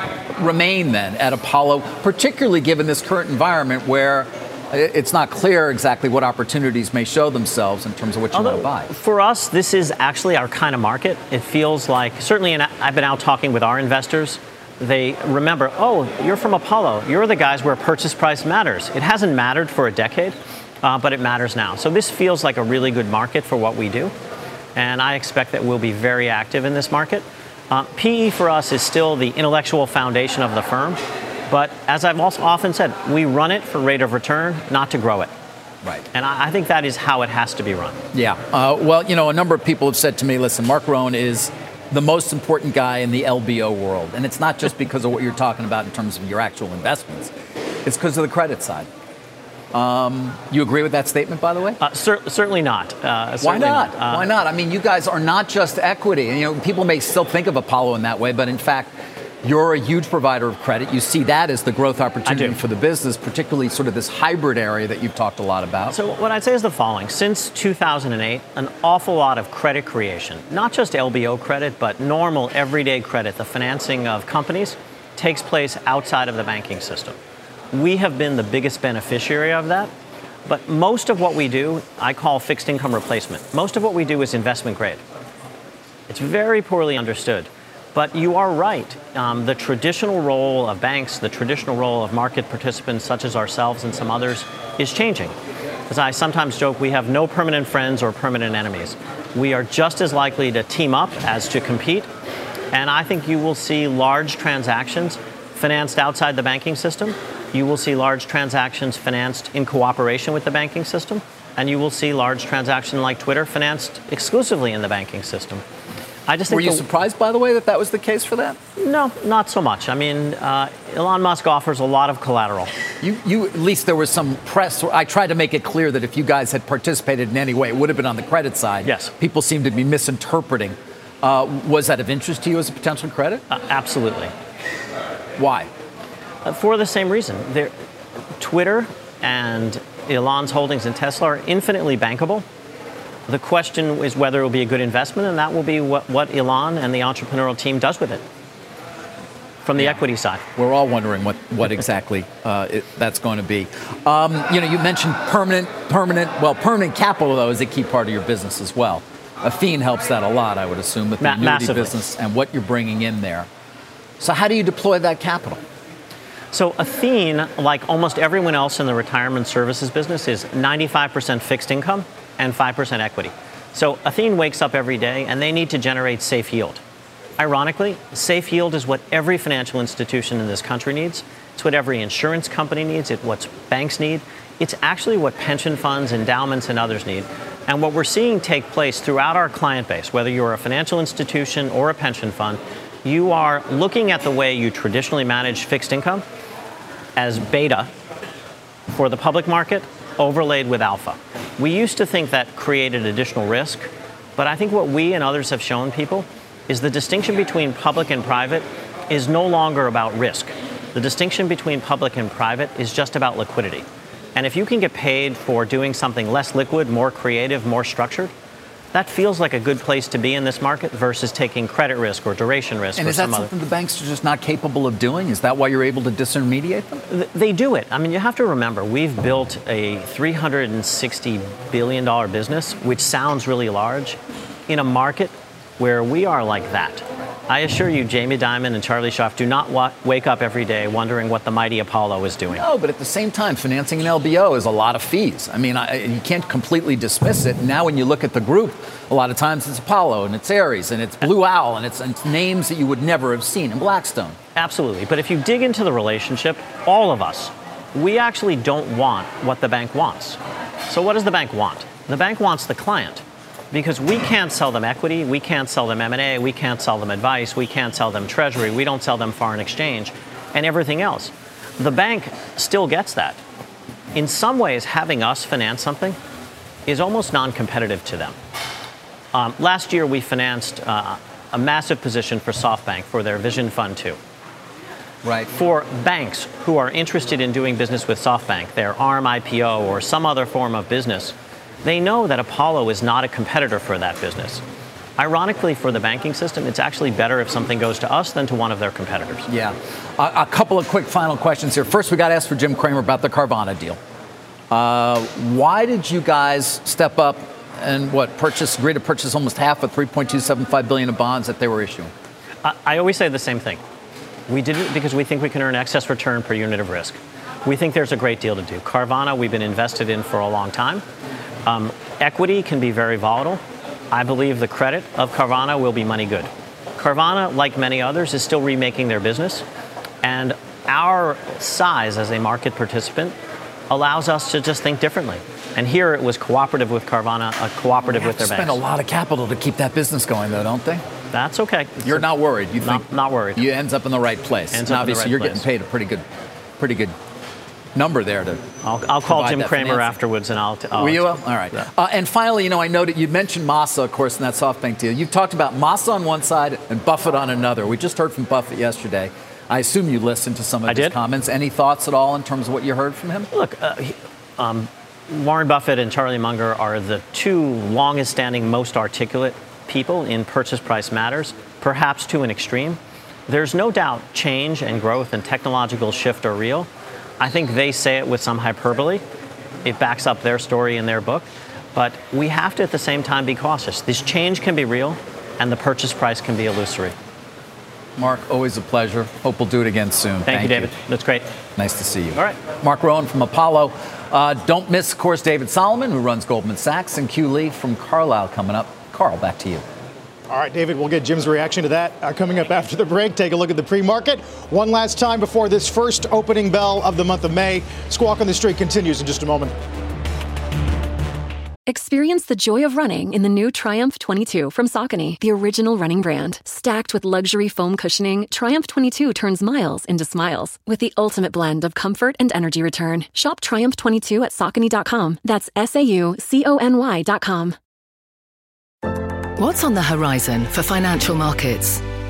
remain then at Apollo, particularly given this current environment where it's not clear exactly what opportunities may show themselves in terms of what you Although, want to buy. For us, this is actually our kind of market. It feels like, certainly, and I've been out talking with our investors. They remember, oh, you're from Apollo. You're the guys where purchase price matters. It hasn't mattered for a decade, uh, but it matters now. So this feels like a really good market for what we do. And I expect that we'll be very active in this market. Uh, PE for us is still the intellectual foundation of the firm. But as I've also often said, we run it for rate of return, not to grow it. Right. And I, I think that is how it has to be run. Yeah. Uh, well, you know, a number of people have said to me, listen, Mark Rowan is the most important guy in the LBO world. And it's not just because of what you're talking about in terms of your actual investments, it's because of the credit side. Um, you agree with that statement, by the way? Uh, cer- certainly not. Uh, certainly Why not? not. Uh, Why not? I mean, you guys are not just equity. You know, people may still think of Apollo in that way, but in fact, you're a huge provider of credit. You see that as the growth opportunity for the business, particularly sort of this hybrid area that you've talked a lot about. So, what I'd say is the following Since 2008, an awful lot of credit creation, not just LBO credit, but normal everyday credit, the financing of companies, takes place outside of the banking system. We have been the biggest beneficiary of that. But most of what we do, I call fixed income replacement. Most of what we do is investment grade. It's very poorly understood. But you are right. Um, the traditional role of banks, the traditional role of market participants such as ourselves and some others, is changing. As I sometimes joke, we have no permanent friends or permanent enemies. We are just as likely to team up as to compete. And I think you will see large transactions financed outside the banking system. You will see large transactions financed in cooperation with the banking system. And you will see large transactions like Twitter financed exclusively in the banking system. I just Were you the, surprised, by the way, that that was the case for that? No, not so much. I mean, uh, Elon Musk offers a lot of collateral. You, you, at least there was some press. I tried to make it clear that if you guys had participated in any way, it would have been on the credit side. Yes. People seem to be misinterpreting. Uh, was that of interest to you as a potential credit? Uh, absolutely. Why? Uh, for the same reason. There, Twitter and Elon's holdings in Tesla are infinitely bankable the question is whether it will be a good investment, and that will be what, what Elon and the entrepreneurial team does with it from the yeah. equity side. We're all wondering what, what exactly uh, it, that's going to be. Um, you know, you mentioned permanent, permanent, well, permanent capital, though, is a key part of your business as well. Athene helps that a lot, I would assume, with the Ma- annuity business and what you're bringing in there. So, how do you deploy that capital? So, Athene, like almost everyone else in the retirement services business, is 95% fixed income and 5% equity. So Athene wakes up every day and they need to generate safe yield. Ironically, safe yield is what every financial institution in this country needs. It's what every insurance company needs. It's what banks need. It's actually what pension funds, endowments, and others need. And what we're seeing take place throughout our client base, whether you're a financial institution or a pension fund, you are looking at the way you traditionally manage fixed income as beta for the public market overlaid with alpha. We used to think that created additional risk, but I think what we and others have shown people is the distinction between public and private is no longer about risk. The distinction between public and private is just about liquidity. And if you can get paid for doing something less liquid, more creative, more structured, that feels like a good place to be in this market versus taking credit risk or duration risk. And is that something other. the banks are just not capable of doing? Is that why you're able to disintermediate them? They do it. I mean, you have to remember, we've built a $360 billion business, which sounds really large, in a market where we are like that. I assure you, Jamie Dimon and Charlie Scharf do not wa- wake up every day wondering what the mighty Apollo is doing. No, but at the same time, financing an LBO is a lot of fees. I mean, I, you can't completely dismiss it. Now, when you look at the group, a lot of times it's Apollo and it's Ares and it's Blue Owl and it's, and it's names that you would never have seen in Blackstone. Absolutely. But if you dig into the relationship, all of us, we actually don't want what the bank wants. So, what does the bank want? The bank wants the client because we can't sell them equity, we can't sell them M&A, we can't sell them advice, we can't sell them treasury, we don't sell them foreign exchange and everything else. The bank still gets that. In some ways, having us finance something is almost non-competitive to them. Um, last year, we financed uh, a massive position for SoftBank for their Vision Fund 2. Right. For banks who are interested in doing business with SoftBank, their ARM IPO or some other form of business, they know that Apollo is not a competitor for that business. Ironically, for the banking system, it's actually better if something goes to us than to one of their competitors. Yeah. Uh, a couple of quick final questions here. First, we got to ask for Jim Cramer about the Carvana deal. Uh, why did you guys step up and what purchase, agree to purchase almost half of 3.275 billion of bonds that they were issuing? I, I always say the same thing. We did it because we think we can earn excess return per unit of risk. We think there's a great deal to do. Carvana, we've been invested in for a long time. Um, equity can be very volatile. I believe the credit of Carvana will be money good. Carvana, like many others, is still remaking their business, and our size as a market participant allows us to just think differently. And here it was cooperative with Carvana, a cooperative with their banks. Spend a lot of capital to keep that business going, though, don't they? That's okay. You're not worried. You think not, not worried. You ends up in the right place. Ends and obviously, right you're place. getting paid a pretty good, pretty good number there to. I'll, I'll call Jim Cramer financing. afterwards, and I'll. T- Will you? All right. Yeah. Uh, and finally, you know, I noted you mentioned Masa, of course, in that SoftBank deal. You talked about Masa on one side and Buffett on another. We just heard from Buffett yesterday. I assume you listened to some of I his did. comments. Any thoughts at all in terms of what you heard from him? Look, uh, he, um, Warren Buffett and Charlie Munger are the two longest standing, most articulate people in purchase price matters, perhaps to an extreme. There's no doubt change and growth and technological shift are real. I think they say it with some hyperbole. It backs up their story in their book. But we have to at the same time be cautious. This change can be real, and the purchase price can be illusory. Mark, always a pleasure. Hope we'll do it again soon. Thank, Thank you, David. You. That's great. Nice to see you. All right. Mark Rowan from Apollo. Uh, don't miss, of course, David Solomon, who runs Goldman Sachs, and Kew Lee from Carlyle coming up. Carl, back to you. All right, David, we'll get Jim's reaction to that uh, coming up after the break. Take a look at the pre market. One last time before this first opening bell of the month of May. Squawk on the Street continues in just a moment. Experience the joy of running in the new Triumph 22 from Saucony, the original running brand. Stacked with luxury foam cushioning, Triumph 22 turns miles into smiles with the ultimate blend of comfort and energy return. Shop Triumph 22 at Saucony.com. That's S A U C O N Y.com. What's on the horizon for financial markets?